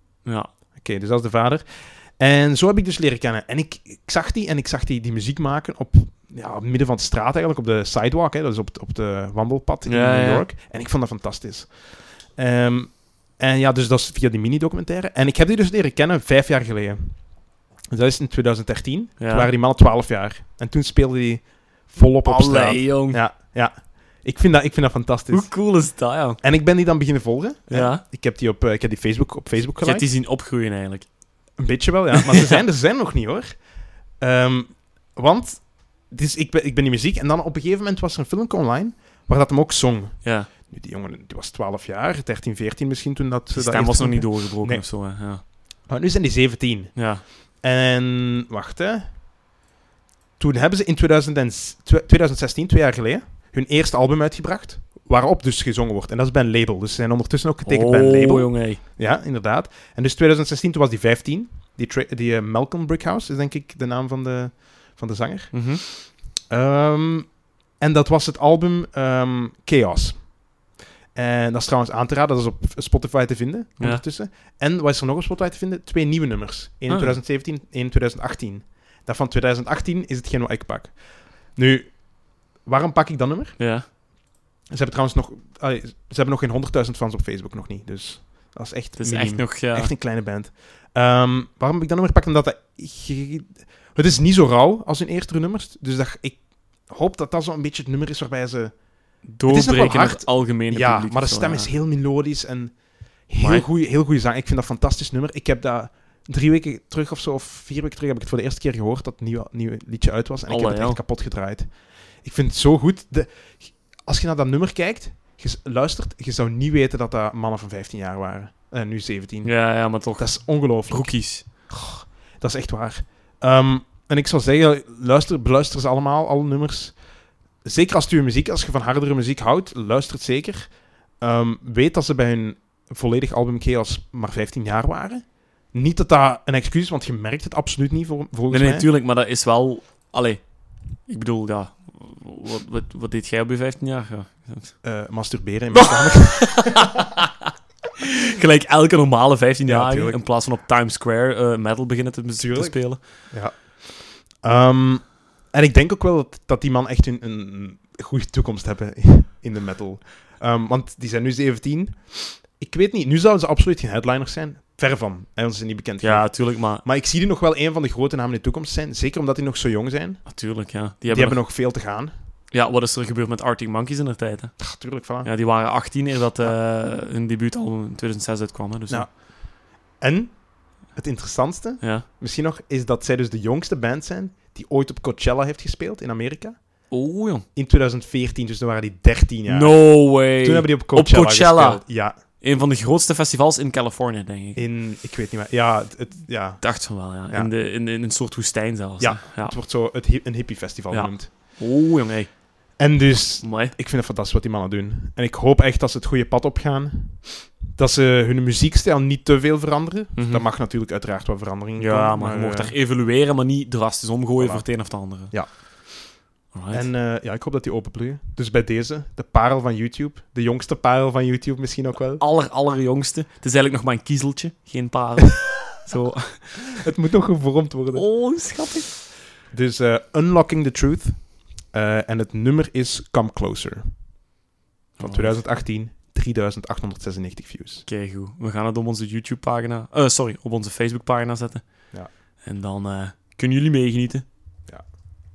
Ja. Oké, dus dat is de vader. En zo heb ik dus leren kennen. En ik, ik zag die en ik zag die, die muziek maken op, ja, op het midden van de straat eigenlijk, op de sidewalk, hè, dat is op, het- op de wandelpad in Ja, ja. New York. En ik vond dat fantastisch. Ehm, en ja, dus dat is via die mini-documentaire. En ik heb die dus leren kennen vijf jaar geleden. Dus dat is in 2013. Ja. Toen waren die mannen 12 jaar. En toen speelde die volop op straat. Allee, jong. Ja, ja. Ik vind dat, ik vind dat fantastisch. Hoe cool is dat, jong? En ik ben die dan beginnen volgen. Ja. Ik heb die op, eh, ik heb die Facebook, op Facebook Je hebt geliked. die zien opgroeien, eigenlijk. Een beetje wel, ja. Maar ze zijn, er ze zijn nog niet, hoor. Ehm, want het is, ik, ben, ik ben die muziek. En dan op een gegeven moment was er een filmpje online waar dat hem ook zong. Ja, Nu, die jongen die was 12 jaar, 13, 14 misschien toen dat... de dat stem eerst was nog niet filmpje- doorgebroken Nee. of zo. Hè. Ja. Maar nu zijn die 17. ja. En wacht hè. Toen hebben ze in 2000 en s- tw- 2016, twee jaar geleden, hun eerste album uitgebracht. Waarop dus gezongen wordt. En dat is bij een label. Dus ze zijn ondertussen ook getekend bij Oh, een label. jongen. hey. Ja, inderdaad. En dus 2016, toen was die 15. Die, tra- die eh, Malcolm Brickhouse is denk ik de naam van de, van de zanger. Mhm. Ehm, en dat was het album ehm, Chaos. En dat is trouwens aan te raden, dat is op Spotify te vinden Ja. ondertussen. En wat is er nog op Spotify te vinden? Twee nieuwe nummers. Eén in Ah. 2017, één in 2018. Dat van 2018 is hetgeen wat ik pak. Nu, waarom pak ik dat nummer? Ja. Ze hebben trouwens nog, allee, ze hebben nog geen 100.000 fans op Facebook, nog niet. Dus dat is echt Het is miniem. echt nog... Ja. Echt een kleine band. Ehm, waarom heb ik dat nummer gepakt? Omdat dat... ge- Het is niet zo rauw als hun eerdere nummers. Dus dat, ik hoop dat dat zo'n beetje het nummer is waarbij ze... doorbreken nog wel in hard. het algemene ja, publiek maar de of zo, stem ja. is heel melodisch en heel Amai. goede heel goeie zang. Ik vind dat een fantastisch nummer. Ik heb dat drie weken terug of zo, of vier weken terug, heb ik het voor de eerste keer gehoord dat het nieuwe, nieuwe liedje uit was. En ik heb het Allee, echt ja. kapot gedraaid. Ik vind het zo goed. De, als je naar dat nummer kijkt, je s- luistert, je zou niet weten dat dat mannen van 15 jaar waren. En nu 17. Ja, ja, maar toch. Dat is ongelooflijk. Rookies. Dat is echt waar. Ehm, en ik zou zeggen, luister, beluister ze allemaal, alle nummers. Zeker als het uw muziek, als je van hardere muziek houdt, luister het zeker. Ehm, weet dat ze bij hun volledig album Chaos maar 15 jaar waren. Niet dat dat een excuus is, want je merkt het absoluut niet vol- volgens Nee, nee, mij. natuurlijk, maar dat is wel... Allee, ik bedoel, ja... Wat, wat, wat deed jij op je 15 jaar? Ja. Eh, masturberen in mijn kamer. Gelijk elke normale 15 Ja, jaar tuurlijk. in plaats van op Times Square eh, metal beginnen te, te Tuurlijk. spelen. Ehm, en ik denk ook wel dat, dat die man echt een, een goede toekomst hebben in de metal. Ehm, want die zijn nu 17. Ik weet niet, nu zouden ze absoluut geen headliners zijn. Ver van, hè, want ze zijn niet bekend. Ja, natuurlijk, maar... Maar ik zie die nog wel een van de grote namen in de toekomst zijn. Zeker omdat die nog zo jong zijn. Die Natuurlijk, ja. Die hebben, hebben, nog- nog veel te gaan. Ja, wat is er gebeurd met Arctic Monkeys in de tijd, hè? Natuurlijk, voilà. Ja, die waren 18 eer dat eh, hun debuutalbum in 2006 uitkwam, hè. Dus, Nou. En het interessantste, Ja. misschien nog, is dat zij dus de jongste band zijn die ooit op Coachella heeft gespeeld in Amerika. Oh, jong. In 2014, dus toen waren die 13 jaar. No way. Toen hebben die op Coachella, Coachella. gespeeld. Ja, Een van de grootste festivals in Californië, denk ik. Ik in, ik weet niet meer. Ja, het, het- ja. dacht van wel, ja. Ja. In, de, in, in een soort woestijn zelfs. Ja. hè. ja. het wordt zo het, hi- een hippiefestival Ja. genoemd. Oh, jong, hey. En dus, Mooi. ik vind het fantastisch wat die mannen doen. En ik hoop echt dat ze het goede pad opgaan. Dat ze hun muziekstijl niet te veel veranderen. Mhm. Dat mag natuurlijk uiteraard wat verandering Ja, maar, je mocht eh, daar evalueren, maar niet drastisch omgooien Voilà. voor het een of het andere. Ja. Alright. En eh, ja, ik hoop dat die openbloeien. Dus bij deze, de parel van YouTube. De jongste parel van YouTube misschien ook wel. aller, allerjongste. Het is eigenlijk nog maar een kiezeltje, geen parel. Zo. Het moet nog gevormd worden. Oh, schattig. Dus eh, Unlocking the Truth. Eh, en het nummer is Come Closer. Oh. Van 2018, 3896 views. Oké, goed. Dus We gaan het op onze YouTube-pagina... eh, sorry, op onze Facebook-pagina zetten. Ja. En dan eh, kunnen jullie meegenieten. Ja.